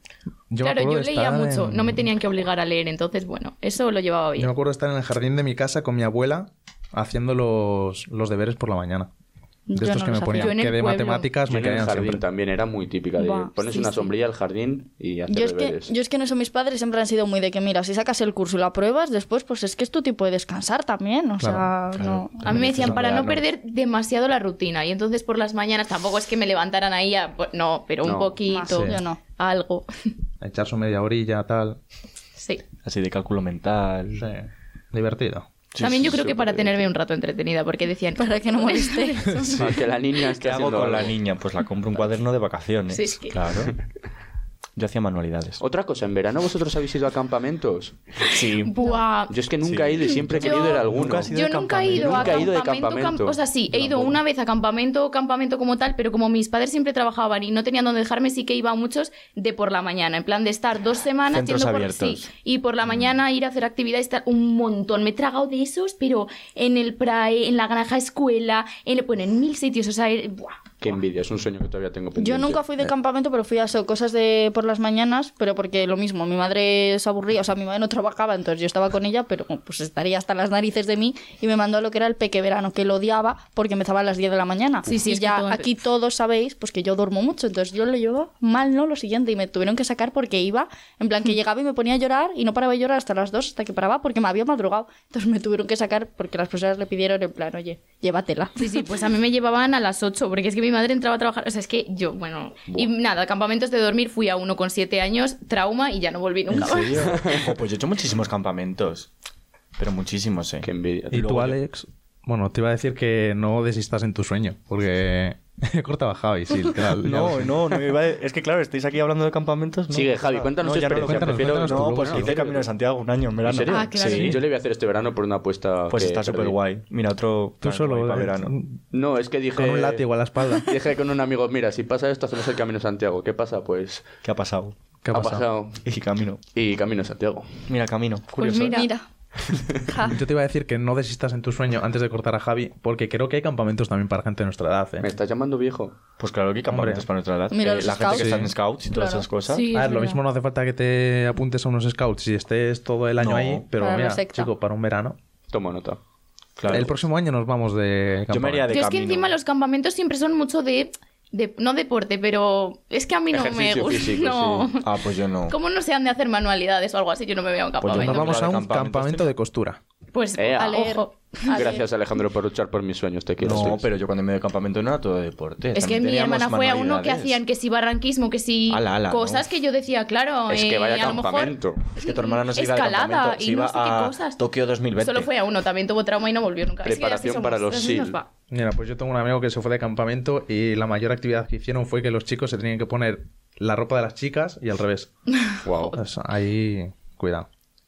Yo me claro, acuerdo yo de leía estar mucho, en- no me tenían que obligar a leer, entonces, bueno, eso lo llevaba Yo bien. me acuerdo de estar en el jardín de mi casa con mi abuela haciendo los, los deberes por la mañana. De Yo estos no que los hacía. me ponían, Yo en que el de pueblo. matemáticas Yo me en el caían jardín siempre. también era muy típica de Buah, pones sí, una sí. sombrilla al jardín y hacer Yo es, que, deberes. yo es que en eso mis padres siempre han sido muy de que, mira, si sacas el curso y lo apruebas, después pues es que es tu tiempo de descansar también, o Claro, sea, no... A mí me decían Hombre, para no no. perder demasiado la rutina y entonces por las mañanas tampoco es que me levantaran ahí a... pues, No, pero un No. poquito, Sí. Yo no. algo. A echar su media orilla, tal. sí. Así de cálculo mental. Sí. Divertido. Sí, También sí, yo creo que súper para bien. tenerme un rato entretenida, porque decían... Para que no moleste. Para que la niña esté ¿Qué hago haciendo con la algo. niña? Pues la compro un cuaderno de vacaciones. Sí, sí. Claro. Yo hacía manualidades. Otra cosa, ¿en verano vosotros habéis ido a campamentos? Sí. Buah, Yo es que nunca he ido y siempre he querido ir a alguno. Nunca has ido Ah, Yo de nunca he ido a Nunca he ido campamento, de camp- campamento. o sea, sí, he Yo ido tampoco. una vez a campamento, campamento como tal, pero como mis padres siempre trabajaban y no tenían dónde dejarme, sí que iba a muchos de por la mañana, en plan de estar dos semanas Centros yendo por- abiertos. sí, y por Mm. la mañana ir a hacer actividades, tal, un montón. Me he tragado de esos, pero en el PRAE, en la granja escuela, en, bueno, en mil sitios, o sea, eh, buah. Qué envidia, es un sueño que todavía tengo pendiente. Yo nunca eh, fui de campamento, pero fui a eso, cosas de por las mañanas, pero porque lo mismo, mi madre se aburría, o sea, mi madre no trabajaba, entonces yo estaba con ella, pero pues estaría hasta las narices de mí y me mandó a lo que era el peque verano, que lo odiaba porque empezaba a las 10 de la mañana. Sí, sí, y es que ya todo- aquí todos sabéis, pues que yo duermo mucho, entonces yo lo llevaba mal, ¿no? Lo siguiente, y me tuvieron que sacar porque iba, en plan que llegaba y me ponía a llorar y no paraba de llorar hasta las 2 hasta que paraba porque me había madrugado. Entonces me tuvieron que sacar porque las personas le pidieron en plan, oye, llévatela. Sí, sí, pues a mí me llevaban a las 8, porque es que mi madre entraba a trabajar, o sea, es que yo, bueno, y nada, campamentos de dormir fui a uno con siete años, trauma y ya no volví ¿En nunca. más. serio? Ojo, pues yo he hecho muchísimos campamentos. Pero muchísimos, ¿eh? Qué envidia. ¿Y tú, Alex? Bueno, te iba a decir que no desistas en tu sueño, porque he cortado a Javi, sí, literal. Ya lo No, sé. no, no iba a- es que claro, estáis aquí hablando de campamentos. ¿no? Sigue, Javi, cuéntanos tu ya experiencia. cuéntanos, Prefiero- cuéntanos No, tú, pues luego, hice el Camino de Santiago un año en ¿En verano. serio? Ah, claro. Sí. Yo le voy a hacer este verano por una apuesta. Pues que está perdí. súper guay. Mira, otro Tú plan guay solo, para eh, verano. No, es que dije. con un látigo a la espalda. Dije con un amigo, mira, si pasa esto, hacemos el Camino de Santiago. ¿Qué pasa? Pues ¿Qué ha pasado? ¿Qué ha pasado? Y Camino. Y Camino de Santiago. Mira, Camino. Pues Curioso. ¿eh? mira, Mira. Ja. Yo te iba a decir que no desistas en tu sueño antes de cortar a Javi, porque creo que hay campamentos también para gente de nuestra edad. ¿eh? ¿Me estás llamando viejo? Pues claro que hay campamentos Hombre. para nuestra edad. Mira, Eh, los la gente que scouts. está en scouts y todas Claro. esas cosas. Sí. A es ver, verdad. lo mismo no hace falta que te apuntes a unos scouts y estés todo el año No. ahí, pero Para la mira, secta. chico, para un verano. Tomo nota. Claro. El próximo año nos vamos de Yo me haría campamento. de Yo es que camino. encima los campamentos siempre son mucho de de- no deporte, pero es que a mí no me Ejercicio gusta. físico, no. Ah, pues yo no. Como no se han de hacer manualidades o algo así, yo no me veo a un Pues yo Nos Bueno, campamento. vamos a claro, un campamentos campamento de costura. Pues, Ea. a leer. ojo. A leer. Gracias, Alejandro, por luchar por mis sueños. Te quiero. No, pero yo cuando me de campamento no era todo deporte. Es que también mi teníamos hermana fue a uno que manualidades. hacían que si barranquismo, que si Ala, ala, cosas no. que yo decía, claro, Es eh, que vaya a lo mejor campamento. Es que tu hermana no se iba Escalada de campamento, y se no iba sé qué a cosas. Tokio 2020. Solo fue a uno, también tuvo trauma y no volvió nunca. Es que así Preparación para somos, los así nos SEAL. va. Mira, pues yo tengo un amigo que se fue de campamento y la mayor actividad que hicieron fue que los chicos se tenían que poner la ropa de las chicas y al revés. Wow. Pues ahí, cuidado.